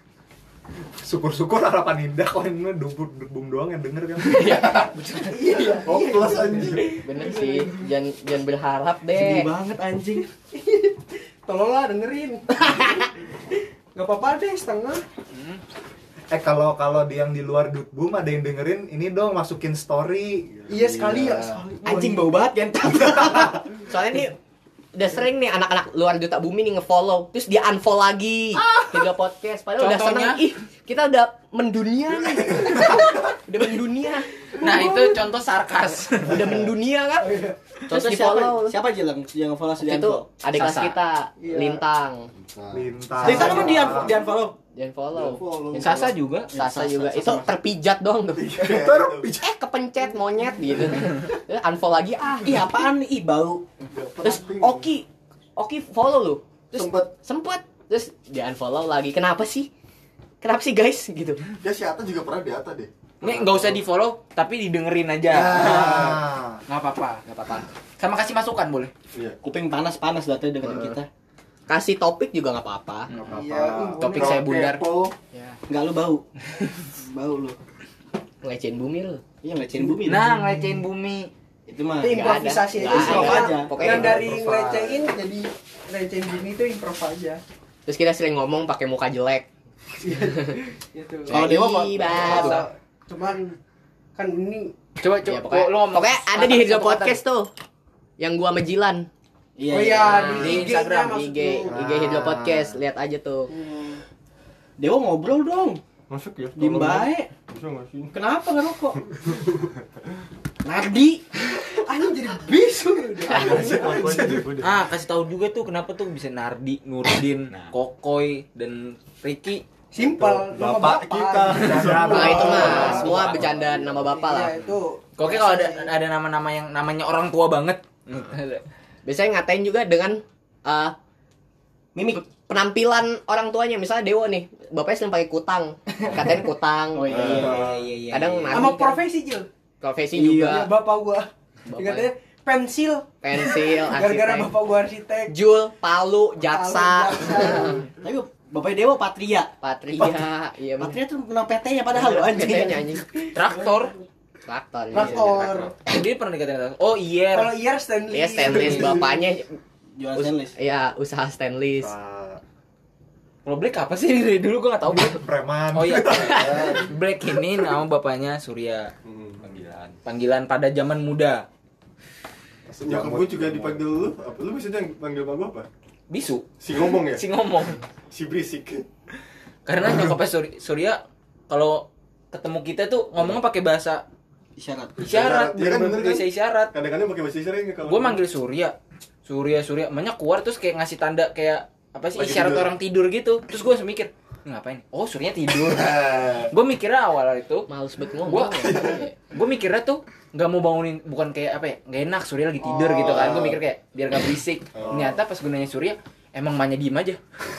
Syukur-syukur harapan indah kalau ini mah dubur dubung doang yang denger kan. Iya. Hopeless anjir. Bener sih, jangan jangan berharap Sedih deh. banget anjing. tolonglah dengerin nggak apa-apa deh setengah Eh kalau kalau di yang di luar dubum ada yang dengerin ini dong masukin story. iya sekali ya sekali Anjing bau banget kan. iya. Soalnya nih udah sering nih anak-anak luar duta bumi nih ngefollow terus dia unfollow lagi Oh. tiga podcast padahal udah Contohnya? seneng ih kita udah mendunia nih udah mendunia Nah, itu contoh sarkas. udah mendunia kan Terus Terus di siapa- follow. Siapa aja yang yang follow Waktu sudah itu itu? adik kelas Sasa. kita Iya. lintang Nah. Lintang. Cerita kan dia dia follow. jangan follow Sasa juga. Sasa Sasa, juga Sasa itu sama- terpijat doang tuh Terus pijat. eh kepencet monyet gitu Terus unfollow lagi ah Ih apaan nih? Kan Ih bau. terus Oki Oki follow lu terus sempet sempet terus di unfollow lagi kenapa sih kenapa sih guys gitu ya si Ata juga pernah di Ata deh Nih nggak usah di follow, tapi didengerin aja. Ah. Nggak apa-apa, nggak apa-apa. Sama kasih masukan boleh. iya Kuping panas-panas datanya dengerin kita. kasih topik juga nggak apa-apa Hmm. iya Topik saya bundar. Kepo. Enggak lu bau. bau lu. ngelecehin bumi lu Iya ngecehin bumi. Nah, ngelecehin bumi. itu mah. itu improvisasi Nggak ada. aja sih Improv aja. Pokoknya yang dari improv. ngelecehin jadi ngelecehin gini itu improv aja terus kita sering ngomong pakai muka jelek gitu Kalau Dewa Iya, kok- Ih, bab. Masa- cuman kan ini Coba coba Ya, pokoknya, lo ngomong pokoknya ada di kata- Hidro satu kata. Podcast tuh yang gua mejilan oh Ah. iya Nah, di di IG-nya Instagram, maksud IG lu. IG Hidro Podcast lihat aja tuh Hmm. Dewa ngobrol dong. masuk ya Diem bae. Kenapa nggak rokok? Nardi. Anjing jadi bisu udah. Iya, Ah, kasih tahu juga tuh kenapa tuh bisa Nardi, Nurdin, Kokoy dan Ricky. Simpel nama Bapak kita. nah itu mah Ah. semua bercanda nama bapak lah Iya, itu. Kokoy kalau ada ada nama-nama yang namanya orang tua banget. biasanya ngatain juga dengan eh mimik penampilan orang tuanya misalnya Dewo nih bapaknya sering pakai kutang katain kutang iya iya. kadang iya. Nardi sama kan. profesi Jil. profesi Iya, juga bapak gua. Bapak. Katanya pensil pensil gara-gara arsitek Iya, bapak gua arsitek. Jul Palu Jaksa Palu, jaksa. Tapi bapaknya Dewa Patria. Patria iya bener. Patria tuh menang PT-nya padahal lo Iya, anjing. Katanya anjing traktor. Eh, Traktor. iya, Traktor. traktor. Dia pernah dikatain traktor. Oh iya. Kalau IR stainless. Iya stainless bapaknya Jualan us- stainless. Iya, usaha stainless. Pak. Kalau Black apa sih dari dulu gua gak tahu. preman Oh iya. Black ini nama bapaknya Surya. Hmm. Panggilan. Panggilan pada zaman muda. Nyokap gue juga dipanggil lu. Apa lu bisa yang panggil sama gue apa? Bisu. Si ngomong ya? Si ngomong. Si berisik. Karena nyokapnya Surya, Surya kalau ketemu kita tuh ngomongnya pakai bahasa isyarat isyarat. Iya kan, Bener-bener bener kan? bahasa isyarat. Kadang-kadang pakai bahasa Indonesia kalau Gue manggil Surya. Surya, Surya. Banyak keluar terus kayak ngasih tanda kayak apa sih Lagi isyarat tidur. orang tidur gitu. Terus gue mikir, "Ini ngapain? Oh, Surya tidur. Ah, gue mikirnya awal itu Males banget ngomong. Gua- ya. gue mikirnya tuh nggak mau bangunin bukan kayak apa ya nggak enak Surya lagi tidur Oh. gitu kan gue mikir kayak biar nggak berisik Oh. ternyata pas gunanya Surya emang manya diem aja